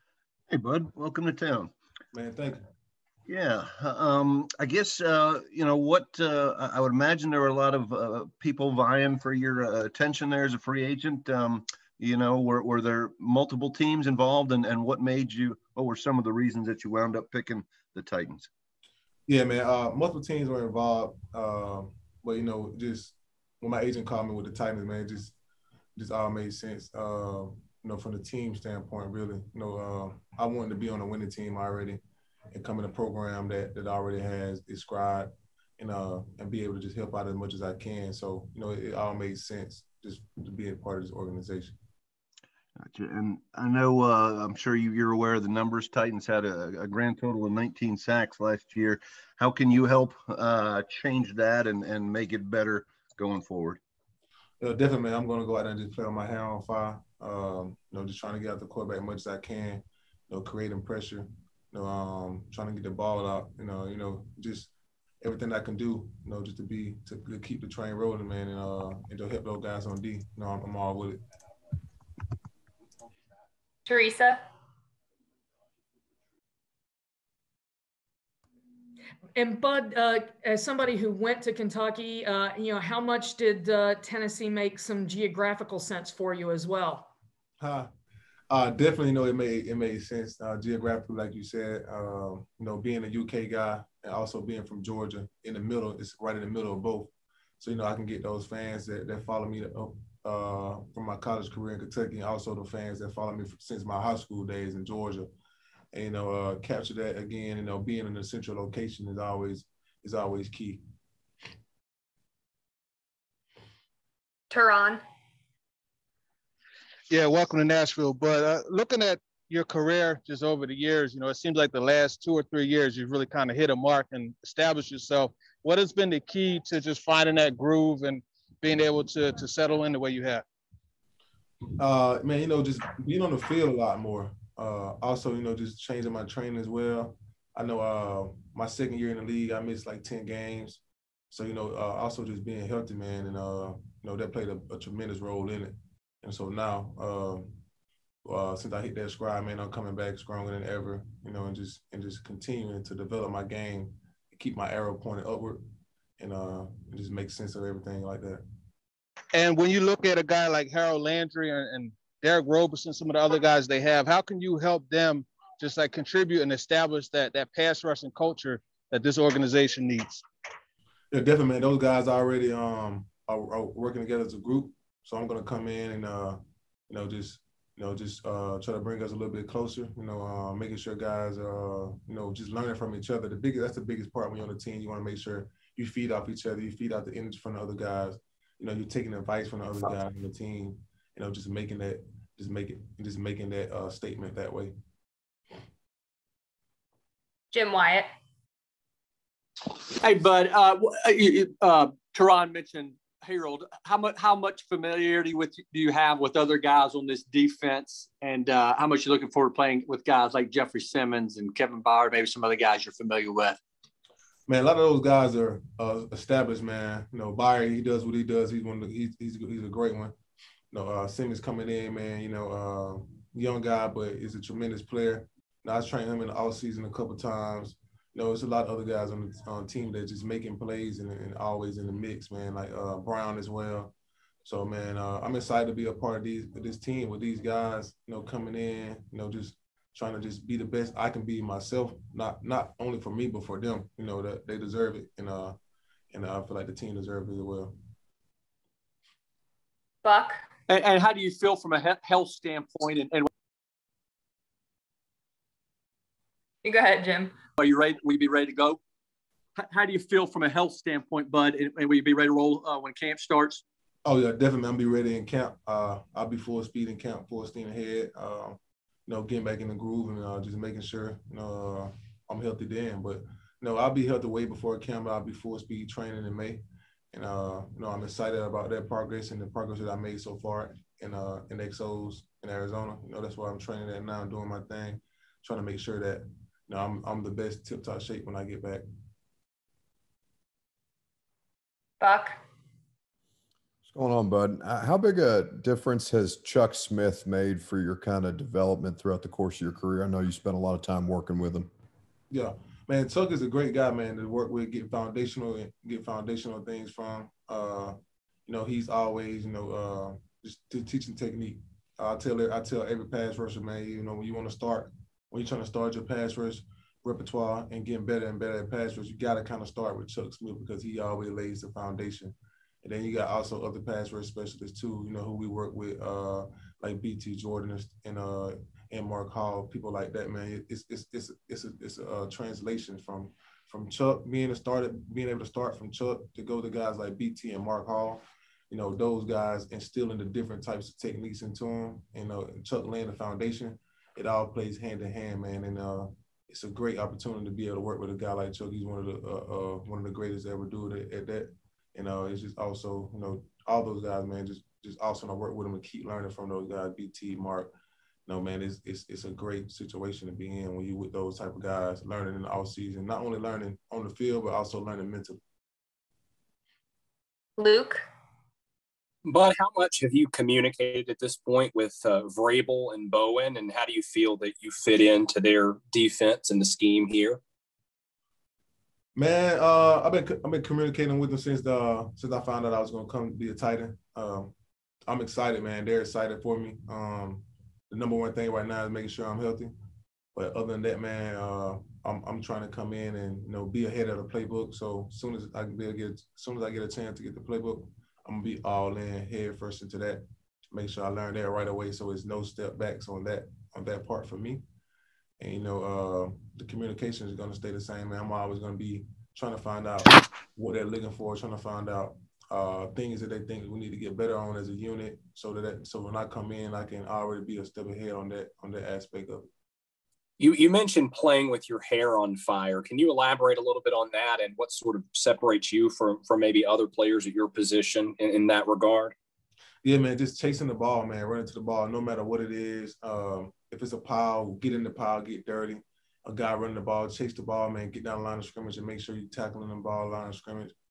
Hey, bud. Welcome to town. Man, thank you. Yeah, um, I guess uh, you know what. Uh, I would imagine there were a lot of uh, people vying for your uh, attention there as a free agent. Um, you know, were, were there multiple teams involved, and, and what made you? What were some of the reasons that you wound up picking the Titans? Yeah, man. Uh, multiple teams were involved, um, but you know, just when my agent called me with the Titans, man, just just all made sense. Uh, you know, from the team standpoint, really. You know, uh, I wanted to be on a winning team already and come in a program that that already has described and uh and be able to just help out as much as I can. So you know, it, all made sense just to be a part of this organization. Gotcha. And I know, uh, I'm sure you, you're aware of the numbers. Titans had a, a, grand total of 19 sacks last year. How can you help uh, change that and, and make it better going forward? Yeah, definitely, I'm going to go out there and just play on my hair on fire. Um, you know, just trying to get out the quarterback as much as I can. You know, creating pressure you know, um, trying to get the ball out, you know, you know, just everything I can do, you know, just to be to, keep the train rolling, man, and uh, and to help those guys on D. You know, I'm, I'm all with it. Teresa. And Bud, uh, as somebody who went to Kentucky, uh, you know, how much did uh, Tennessee make some geographical sense for you as well? Huh. Uh, definitely, you know, it made it made sense uh, geographically, like you said. Um, you know, being a UK guy and also being from Georgia, in the middle, it's right in the middle of both. So you know, I can get those fans that, that follow me uh, from my college career in Kentucky, and also the fans that follow me since my high school days in Georgia. And you know, uh, capture that again. You know, being in a central location is always is always key. Turron. Yeah, welcome to Nashville. But uh, looking at your career just over the years, you know, it seems like the last two or three years you've really kind of hit a mark and established yourself. What has been the key to just finding that groove and being able to to settle in the way you have? Uh, man, you know, just being on the field a lot more. Uh, also, you know, just changing my training as well. I know uh, my second year in the league, I missed like ten games. So you know, uh, also just being healthy, man, and uh, you know that played a, a tremendous role in it. And so now, uh, uh, since I hit that stride, man, I'm coming back stronger than ever, you know, and just and just continuing to develop my game, keep my arrow pointed upward, and uh, just make sense of everything like that. And when you look at a guy like Harold Landry and, and Derick Roberson, some of the other guys they have, how can you help them just like contribute and establish that that pass rushing culture that this organization needs? Yeah, definitely, man. Those guys already um are, are working together as a group. So I'm gonna come in and uh, you know, just you know, just uh, try to bring us a little bit closer. You know, uh, making sure guys, uh, you know, just learning from each other. The biggest that's the biggest part when you're on the team. You want to make sure you feed off each other. You feed out the energy from the other guys. You know, you're taking advice from the other guys on the team. You know, just making that, just make it, just making that uh, statement that way. Jim Wyatt. Hey, Bud. Uh, uh, Turron mentioned Harold, how much how much familiarity with do you have with other guys on this defense, and uh, how much you're looking forward to playing with guys like Jeffrey Simmons and Kevin Byard, maybe some other guys you're familiar with? Man, a lot of those guys are uh, established. Man, you know, Byard, he does what he does. He's one. The, he's, he's he's a great one. You know, uh, Simmons coming in, man. You know, uh, young guy, but is a tremendous player. Now, I was training him in the off season a couple times you know, it's a lot of other guys on the on team that just making plays and, and, always in the mix, man. Like uh, Brown as well. So man, uh, I'm excited to be a part of these this team with these guys. You know, coming in, you know, just trying to just be the best I can be myself. Not not only for me, but for them. You know, that they deserve it, and uh, and I feel like the team deserves it as well. Buck. And, and how do you feel from a health standpoint? And, and go ahead, Jim. Are you ready? Will you be ready to go? How do you feel from a health standpoint, Bud? And will you be ready to roll uh, when camp starts? Oh yeah, definitely. I'll be ready in camp. Uh, I'll be full speed in camp, full steam ahead. Uh, you know, getting back in the groove and uh, just making sure you know uh, I'm healthy then. But you know, I'll be healthy way before camp. I'll be full speed training in May, and uh, you know, I'm excited about that progress and the progress that I made so far in uh in EXOS in Arizona. You know, that's why I'm training at now, doing my thing, trying to make sure that you know, I'm I'm the best tip top shape when I get back. Buck. What's going on, bud? Uh, how big a difference has Chuck Smith made for your kind of development throughout the course of your career? I know you spent a lot of time working with him. Yeah, man, Chuck is a great guy, man, to work with, get foundational, get foundational things from. Uh, you know, he's always, you know, uh, just teaching technique. I tell I tell every pass rusher, man, you know, when you want to start, when you're trying to start your pass rush repertoire and getting better and better at pass rush, you got to kind of start with Chuck Smith because he always lays the foundation. And then you got also other pass rush specialists too, you know, who we work with, uh, like BT Jordan and uh and Mark Hall, people like that, man. It's it's it's it's a, it's a, a translation from from Chuck being a started being able to start from Chuck to go to guys like BT and Mark Hall. You know, those guys instilling the different types of techniques into them. You know, and Chuck laying the foundation. It all plays hand in hand, man. And uh, it's a great opportunity to be able to work with a guy like Chuck. He's one of the uh, uh, one of the greatest ever do it at, at that. And uh, it's just also, you know, all those guys, man, just just awesome to work with them and keep learning from those guys, BT, Mark. No, man, it's, it's it's a great situation to be in when you with those type of guys, learning in the off season, not only learning on the field, but also learning mentally. Luke. but how much have you communicated at this point with uh, Vrabel and Bowen, and how do you feel that you fit into their defense and the scheme here? Man, uh, I've been I've been communicating with them since the since I found out I was gonna come be a Titan. Um, I'm excited, man. They're excited for me. Um, the number one thing right now is making sure I'm healthy. But other than that, man, uh, I'm I'm trying to come in and you know be ahead of the playbook. So as soon as I can be get as soon as I get a chance to get the playbook, I'm gonna be all in head first into that. Make sure I learn that right away, so it's no step backs on that on that part for me. And you know, uh, the communication is to stay the same. Man, I'm always to be trying to find out what they're looking for, trying to find out uh, things that they think we need to get better on as a unit, so that, so when I come in, I can already be a step ahead on that on that aspect of it. You, you mentioned playing with your hair on fire. Can you elaborate a little bit on that and what sort of separates you from, from maybe other players at your position in, in that regard? Yeah, man, just chasing the ball, man, running to the ball, no matter what it is. Um, if it's a pile, get in the pile, get dirty. A guy running the ball, chase the ball, man, get down the line of scrimmage and make sure you're tackling the ball line of scrimmage.